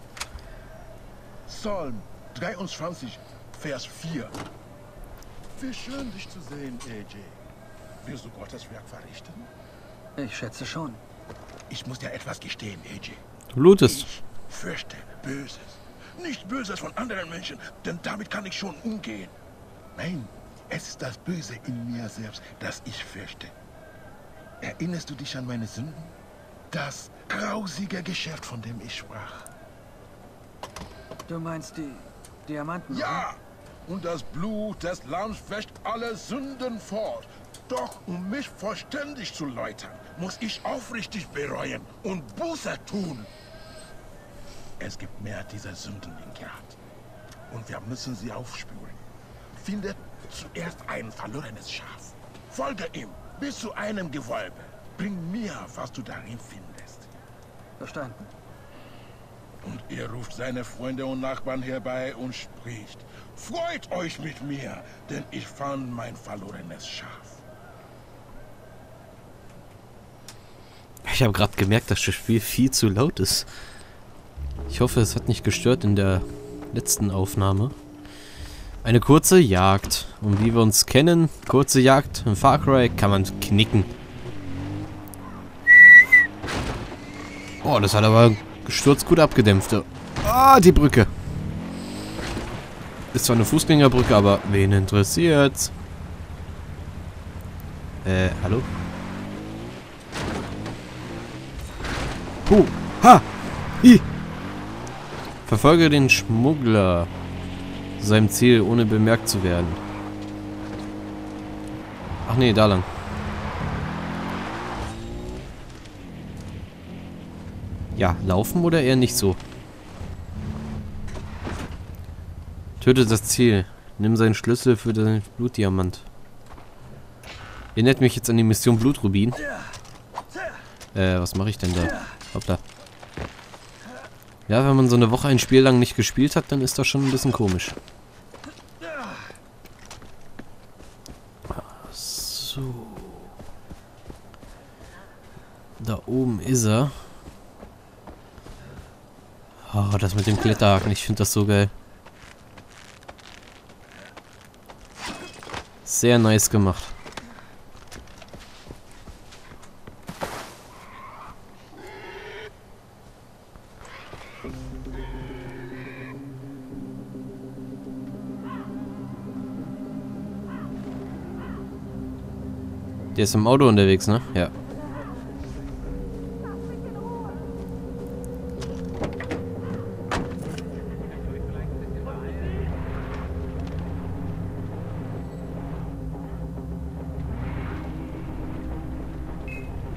Psalm 23, Vers 4. Wie schön, dich zu sehen, AJ. Willst du Gottes Werk verrichten? Ich schätze schon. Ich muss dir etwas gestehen, AJ. Du blutest. Ich fürchte Böses. Nicht Böses von anderen Menschen, denn damit kann ich schon umgehen. Nein, es ist das Böse in mir selbst, das ich fürchte. Erinnerst du dich an meine Sünden? Das grausige Geschäft, von dem ich sprach. Du meinst die Diamanten? Ja! Und das Blut des Lamms wäscht alle Sünden fort. Doch um mich vollständig zu läutern, muss ich aufrichtig bereuen und Buße tun. Es gibt mehr dieser Sünden in Gerard. Und wir müssen sie aufspüren. Findet zuerst ein verlorenes Schaf. Folge ihm bis zu einem Gewölbe. Bring mir, was du darin findest. Verstanden. Und er ruft seine Freunde und Nachbarn herbei und spricht. Freut euch mit mir, denn ich fand mein verlorenes Schaf. Ich habe gerade gemerkt, dass das Spiel viel zu laut ist. Ich hoffe, es hat nicht gestört in der letzten Aufnahme. Eine kurze Jagd. Und wie wir uns kennen, kurze Jagd im Far Cry kann man knicken. Oh, das hat aber gestürzt gut abgedämpft. Ah, die Brücke. Ist zwar eine Fußgängerbrücke, aber wen interessiert's? Äh, hallo? Puh. Ha! Hi! Verfolge den Schmuggler seinem Ziel, ohne bemerkt zu werden. Ach nee, da lang. Ja, laufen oder eher nicht so? Töte das Ziel. Nimm seinen Schlüssel für den Blutdiamant. Erinnert mich jetzt an die Mission Blutrubin. Äh, was mache ich denn da? Hoppla. Ja, wenn man so eine Woche ein Spiel lang nicht gespielt hat, dann ist das schon ein bisschen komisch. So. Da oben ist er. Oh, das mit dem Kletterhaken, ich finde das so geil. Sehr nice gemacht. Der ist im Auto unterwegs, ne? Ja.